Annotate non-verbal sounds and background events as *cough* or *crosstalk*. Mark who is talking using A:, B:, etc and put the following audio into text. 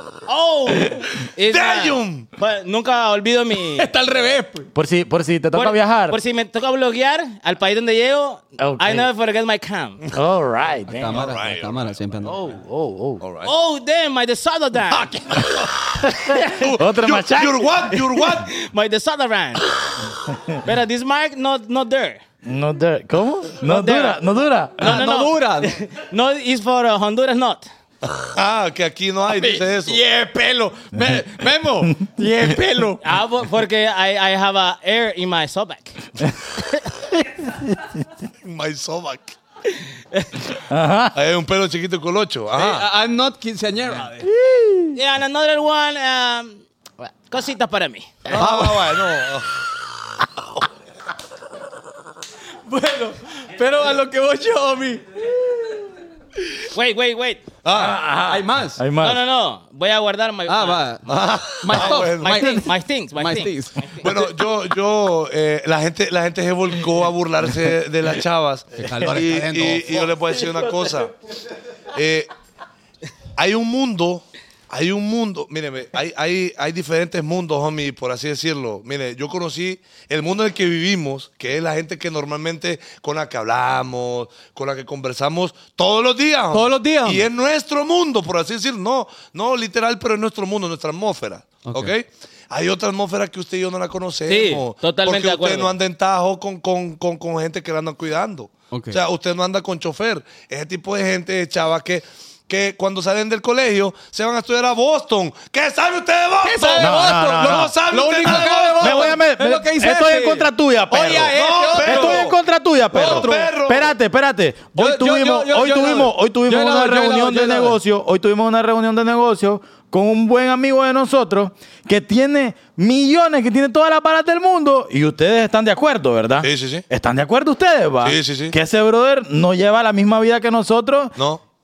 A: Oh. it's, uh,
B: Damn.
A: but nunca olvido mi...
C: Está al revés. pues.
D: Por si, por si te toca
A: Por-
D: viajar.
A: Por si me toca bloguear al país donde llego,
D: Ok.
A: I never forget my cam.
D: All right. damn.
C: Cámara,
B: All right,
C: la cámara siempre anda.
D: Oh, oh, oh.
A: Oh, damn, my desodorant.
D: Otra
B: Your-
D: machaca.
B: Your what, your what.
A: My desodorant. Pero this mark not not there.
D: No dura. ¿Cómo? No
A: there.
D: dura, no dura.
A: No, no, no.
C: dura. *laughs*
A: No is for uh, Honduras not.
B: Ah, que aquí no hay, dice eso.
C: Y es pelo. Me- Memo. Y es pelo.
A: Ah, bo- porque I, I have a air in my stomach.
B: My stomach. Ahí hay un pelo chiquito y colocho. Ajá.
C: Eh, I'm not quinceañera.
A: Yeah, and another one um, cositas para mí.
B: Ah, va, va, no.
C: Bueno, pero a lo que voy yo, homie.
A: Wait, wait, wait.
C: Ah, hay más.
D: Hay
A: No,
D: más.
A: no, no. Voy a guardar my
C: Ah, va. My
B: Ah,
C: stuff.
B: bueno.
A: my,
C: My
A: things,
C: things.
A: my things, my,
C: My
A: things.
C: things.
B: *laughs* Bueno, yo, yo, eh, la gente, la gente se volcó a burlarse de
C: *laughs*
B: las chavas.
C: calor
B: y,
C: está haciendo.
B: y- y yo les voy a decir una cosa. Eh, hay un mundo, hay un mundo, míreme, hay, hay, hay diferentes mundos, homie, por así decirlo. Mire, yo conocí el mundo en el que vivimos, que es la gente que normalmente con la que hablamos, con la que conversamos todos los días. homie.
C: Todos los días,
B: Y
C: homie.
B: es nuestro mundo, por así decirlo. No, no literal, pero es nuestro mundo, nuestra atmósfera.
C: Ok.
B: ¿ok? hay otra atmósfera que usted y yo no la conocemos.
A: Sí, totalmente
B: Porque
A: de acuerdo.
B: usted no anda en tajo con, con, con, con gente que la andan cuidando.
C: Ok.
B: O sea, usted no anda con chofer. Ese tipo de gente, de chavas que, que cuando salen del colegio se van a estudiar a Boston. ¿Qué sabe usted de Boston?
D: sabe No, Boston? no, no,
B: Luego
D: no.
B: sabe
C: Lo
B: usted
C: único
B: de
C: que-
B: Boston.
D: Me voy a me-
C: Es lo que dice
D: Estoy en
C: ese.
D: contra tuya, perro.
C: Oye, a
B: No,
C: este
B: perro.
C: otro.
D: Estoy en contra tuya, perro.
B: Otro perro.
D: Espérate, espérate.
C: Yo-
D: Hoy
C: yo-
D: tuvimos,
C: yo- yo-
D: hoy
C: yo
D: tuvimos,
C: helado.
D: hoy
C: Yo
D: tuvimos
C: helado,
D: una
C: yo helado,
D: reunión
C: yo
D: de
C: helado.
D: negocio. Hoy tuvimos una reunión de negocio con un buen amigo de nosotros que tiene millones, que tiene todas las balas del mundo. Y ustedes están de acuerdo, ¿verdad?
B: Sí, sí, sí.
D: ¿Están de acuerdo ustedes, va?
B: Sí, sí, sí.
D: Que ese brother no lleva la misma vida que nosotros.
B: No.